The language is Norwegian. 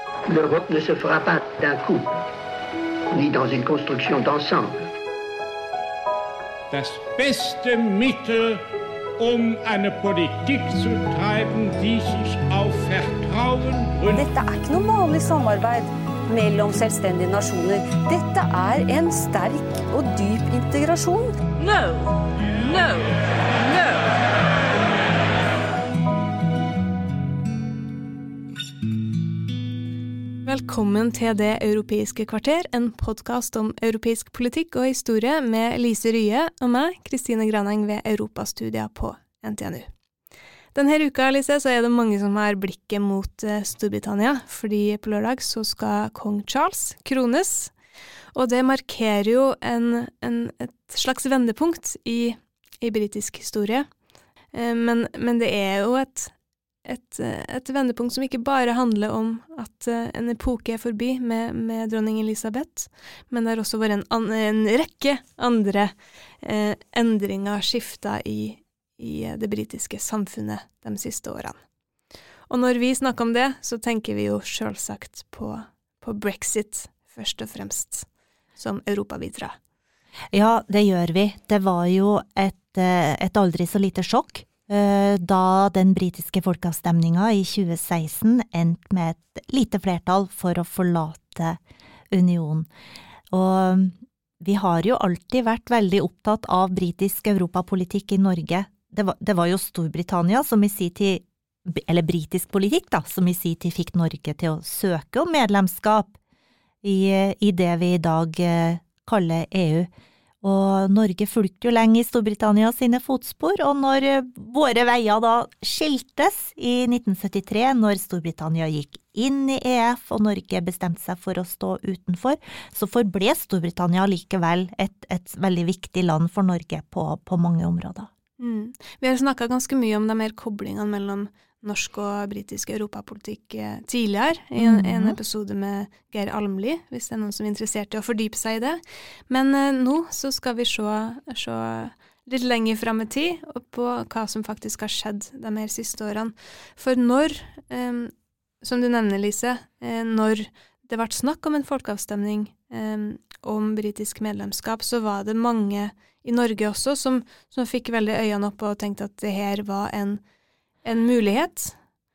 L'Europe ne se fera pas d'un coup, ni dans une construction d'ensemble. Das beste Mittel, um eine Politik zu treiben, die sich auf Vertrauen gründet. Dette er ikke noe vanlig samarbeid mellom selvstendige nasjoner. Dette er en sterk og dyp integrasjon. No, no. Velkommen til Det europeiske kvarter, en podkast om europeisk politikk og historie med Lise Rye og meg, Kristine Graneng ved Europastudier på NTNU. Denne uka Lise, så er det mange som har blikket mot eh, Storbritannia, fordi på lørdag så skal kong Charles krones. Og det markerer jo en, en, et slags vendepunkt i, i britisk historie. Eh, men, men det er jo et et, et, vendepunkt som ikke bare handler om at uh, en epoke er forbi med, med, dronning Elisabeth, men det har også vært en, en rekke andre eh, endringer, skifter, i, i det britiske samfunnet de siste årene. Og når vi snakker om det, så tenker vi jo sjølsagt på, på brexit, først og fremst, som europabitra. Ja, det gjør vi. Det var jo et, eh, et aldri så lite sjokk Eh, da den britiske folkeavstemninga i 2016 endte med et lite flertall for å forlate unionen. Og vi har jo alltid vært veldig opptatt av britisk europapolitikk i Norge. Det var, det var jo Storbritannia som i sin tid eller britisk politikk, da, som i sin tid fikk Norge til å søke om medlemskap i, i det vi i dag eh, kaller EU. Og Norge fulgte jo lenge i Storbritannia sine fotspor, og når eh, våre veier da skiltes i 1973, når Storbritannia gikk inn i EF og Norge bestemte seg for å stå utenfor, så forble Storbritannia likevel et, et veldig viktig land for Norge på, på mange områder. Mm. Vi har snakka ganske mye om de her koblingene mellom norsk og britisk europapolitikk eh, tidligere, i en, mm. en, mhm. episode med Geir Almli, hvis det er noen som er interessert i å fordype seg i det. Men eh, nå så skal vi se, se litt lenger fram i tid på hva som faktisk har skjedd de her siste årene. For når, eh, som du nevner, Lise, eh, når det ble snakk om en folkeavstemning eh, om britisk medlemskap, så var det mange i Norge også som, som fikk veldig øynene opp og tenkte at det her var en en mulighet,